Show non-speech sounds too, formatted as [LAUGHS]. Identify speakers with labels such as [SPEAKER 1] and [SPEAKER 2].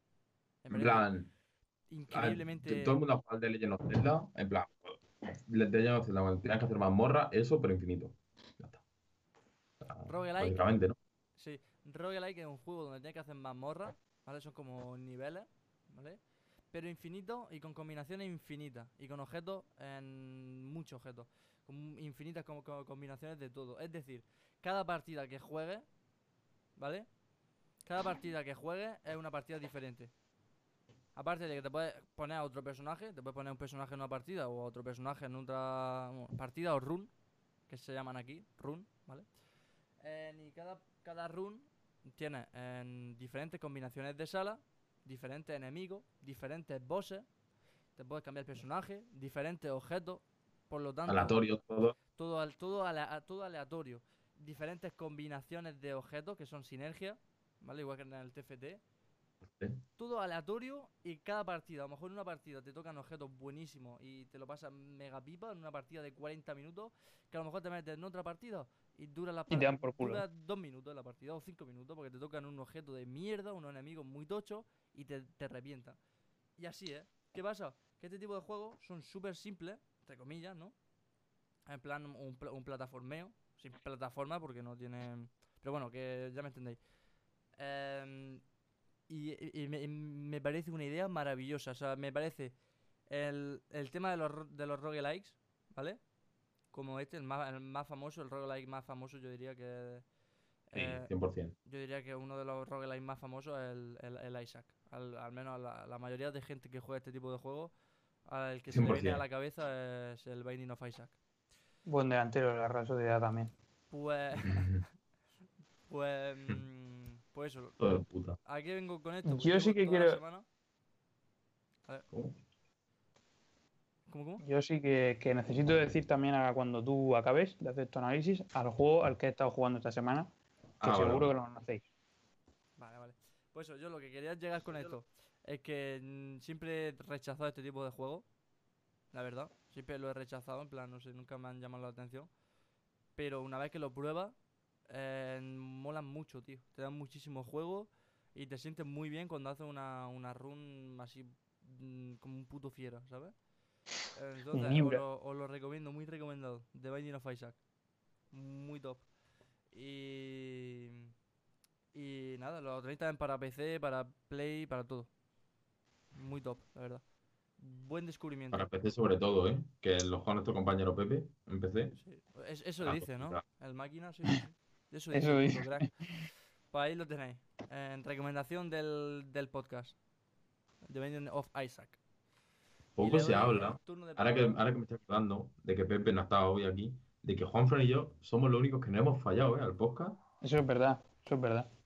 [SPEAKER 1] Me
[SPEAKER 2] En
[SPEAKER 1] parece
[SPEAKER 2] plan, a-
[SPEAKER 1] increíblemente.
[SPEAKER 2] todo el mundo ha jugado al de Legend of Zelda. En plan, The Legend of Zelda, cuando tienes que hacer mazmorra, eso, pero infinito. Ya está. O sea,
[SPEAKER 1] Roguelike.
[SPEAKER 2] básicamente, ¿no?
[SPEAKER 1] Sí, roguelike es un juego donde tienes que hacer mazmorras, ¿vale? Son como niveles, ¿vale? Pero infinitos y con combinaciones infinitas. Y con objetos, en muchos objetos. Con infinitas como, co- combinaciones de todo. Es decir, cada partida que juegues, ¿vale? Cada partida que juegues es una partida diferente. Aparte de que te puedes poner a otro personaje, te puedes poner un personaje en una partida o a otro personaje en otra bueno, partida o run, que se llaman aquí, run, ¿vale? En- y cada, cada run tiene en diferentes combinaciones de sala, diferentes enemigos, diferentes bosses, te puedes cambiar el personaje, diferentes objetos, por lo tanto
[SPEAKER 2] Aleatorio, todo.
[SPEAKER 1] todo, al- todo, ale- a- todo aleatorio. Diferentes combinaciones de objetos que son sinergias, ¿vale? Igual que en el TFT.
[SPEAKER 2] Sí.
[SPEAKER 1] Todo aleatorio y cada partida. A lo mejor en una partida te tocan objetos buenísimos y te lo pasas mega pipa en una partida de 40 minutos, que a lo mejor te metes en otra partida y dura la
[SPEAKER 3] Y te
[SPEAKER 1] par-
[SPEAKER 3] dan por culo.
[SPEAKER 1] dura dos minutos la partida o cinco minutos porque te tocan un objeto de mierda, unos enemigos muy tochos y te, te revientan. Y así es. ¿Qué pasa? Que este tipo de juegos son súper simples, entre comillas, ¿no? En plan, un, pla- un plataformeo. Sin plataforma porque no tiene. Pero bueno, que ya me entendéis. Em, y y- y me, y me parece una idea maravillosa. O sea, me parece el, el tema de los, ro- de los roguelikes, ¿vale? Como este, el más, el más famoso, el roguelike más famoso, yo diría que.
[SPEAKER 2] Sí,
[SPEAKER 1] eh,
[SPEAKER 2] 100%.
[SPEAKER 1] yo diría que uno de los roguelikes más famosos es el, el- el Isaac. Al, al menos la, la mayoría de gente que juega este tipo de juegos, al que se le viene a
[SPEAKER 2] 100%.
[SPEAKER 1] la cabeza es el Binding of Isaac.
[SPEAKER 3] Buen delantero de la Real Sociedad también.
[SPEAKER 2] [LAUGHS]
[SPEAKER 1] Pues. Pues. mm, pues eso.
[SPEAKER 2] todo de puta.
[SPEAKER 1] ¿A qué vengo con esto? Pues
[SPEAKER 3] Yo
[SPEAKER 1] llevo
[SPEAKER 3] sí que
[SPEAKER 1] toda la
[SPEAKER 3] quiero-
[SPEAKER 1] semana-
[SPEAKER 2] ¿Cómo?
[SPEAKER 1] ¿Cómo, cómo?
[SPEAKER 3] Yo sí que, que necesito decir también ahora cuando tú acabes de hacer tu análisis al juego al que he estado jugando esta semana, que
[SPEAKER 2] Ah, vale,
[SPEAKER 3] seguro
[SPEAKER 2] vale.
[SPEAKER 3] que lo conocéis.
[SPEAKER 1] Vale, vale. Pues eso, yo lo que quería llegar con esto es que mm, siempre he rechazado este tipo de juegos. La verdad, siempre lo he rechazado, en plan, no sé, nunca me han llamado la atención. Pero una vez que lo pruebas, eh, molan mucho, tío. Te dan muchísimo juego y te sientes muy bien cuando haces una, una run así mm, como un puto fiera, ¿sabes? Eh, Entonces, os
[SPEAKER 3] Libra.
[SPEAKER 1] lo, os lo recomiendo, muy recomendado. The Binding of Isaac. Muy top. Y. Y nada, lo tenéis también para PC, para Play, para todo. Muy top, la verdad. Buen descubrimiento.
[SPEAKER 2] Para PC sobre todo, ¿eh? Que lo juega nuestro compañero Pepe en PC.
[SPEAKER 1] Sí. Es- eso
[SPEAKER 2] Ah,
[SPEAKER 1] dice, ¿no?
[SPEAKER 2] claro. [LAUGHS]
[SPEAKER 1] El máquina, sí. sí, sí. Eso dice.
[SPEAKER 3] Eso
[SPEAKER 1] el
[SPEAKER 3] dice.
[SPEAKER 1] puto crack. Pues ahí lo tenéis. en recomendación del, del podcast. The Binding of Isaac. Y
[SPEAKER 2] Poco
[SPEAKER 1] le
[SPEAKER 2] se
[SPEAKER 1] doy
[SPEAKER 2] habla.
[SPEAKER 1] el turno de
[SPEAKER 2] Ahora que,
[SPEAKER 1] palabra.
[SPEAKER 2] ahora que me estoy acordando de que Pepe no estaba hoy aquí, de que Juanfran y yo somos los únicos que no hemos fallado, ¿eh? Al podcast.
[SPEAKER 3] Eso es verdad, eso es verdad.